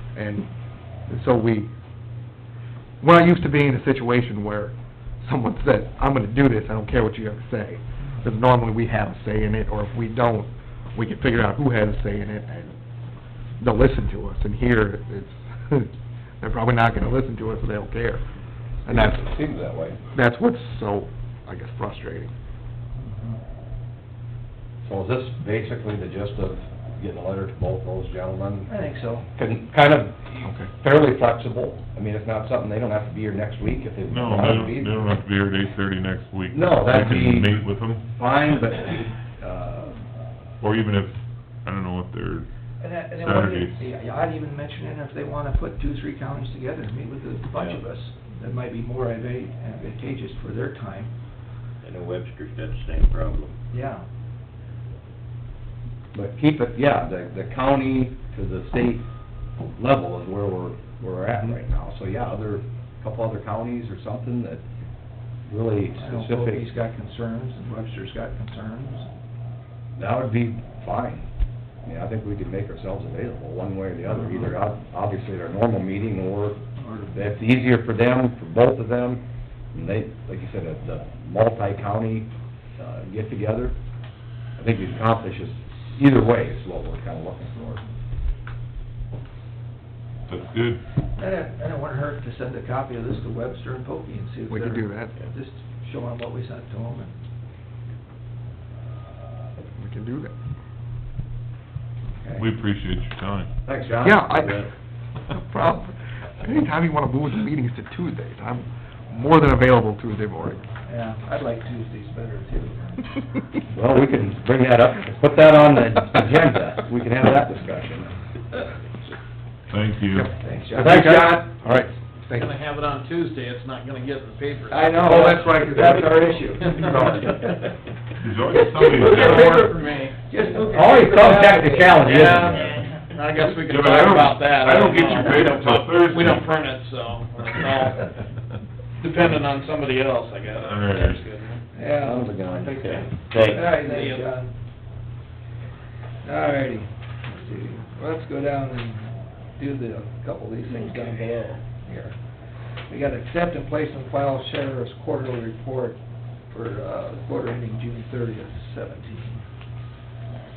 And so we, we're not used to being in a situation where someone says, I'm gonna do this, I don't care what you have to say. Because normally we have a say in it, or if we don't, we can figure out who has a say in it, and they'll listen to us. And here, it's, they're probably not gonna listen to us, so they don't care. And that's, It seems that way. that's what's so, I guess, frustrating. So is this basically the gist of getting a letter to both those gentlemen? I think so. Can, kind of Okay. fairly flexible. I mean, it's not something, they don't have to be here next week if they No, don't they want to don't, be. they don't have to be here at eight thirty next week. No, that'd We can be- meet with them, Fine, but, uh, or even if, I don't know if they're, And that, and then what if- Saturdays. yeah, I'd even mention it, if they wanna put two, three counties together and meet with a bunch of us, that might be more adva- advantageous for their time, I know Webster's got the same problem. yeah. but keep it, yeah, the, the county to the state level is where we're, where we're at right now. So, yeah, other, couple other counties or something that really I don't know if specific, he's got concerns, and Webster's got concerns. that would be fine. I mean, I think we could make ourselves available one way or the other, either ob- obviously at our normal meeting or Or that's easier for them, for both of them, and they, like you said, at the multi-county, uh, get-together, I think we accomplish this, either way is what we're kinda looking for. that's good. And it, and it wouldn't hurt to send a copy of this to Webster and Pokie and see if they're... We could do that. Just show them what we sent to them and, We can do that. Okay. We appreciate your time. Thanks, John. Yeah, I, no problem. Anytime you wanna move the meetings to Tuesdays, I'm more than available Tuesday morning. yeah, I'd like Tuesdays better too. Well, we can bring that up, put that on the agenda, we can have that discussion. Thank you. Thanks, John. Thanks, John. All right, thanks. gonna have it on Tuesday, it's not gonna get in the paper. I know. Oh, that's right, 'cause That's our issue. There's always somebody Look at that's paper got for work. me. Just look at Always paper some now. technicality, isn't there? Yeah, I guess we Yeah, can but I talk don't- about that. I don't get know. your paper till Thursday. We don't print it, so, it's all dependent on somebody else, I guess. All right. That's good. Yeah. Sounds like I- Okay. All Thanks. right, thanks, John. All righty. Let's see. Let's go down and do the, a couple of these things down below here. We got accept and place and file sheriff's quarterly report for, uh, the quarter ending June thirtieth, seventeen.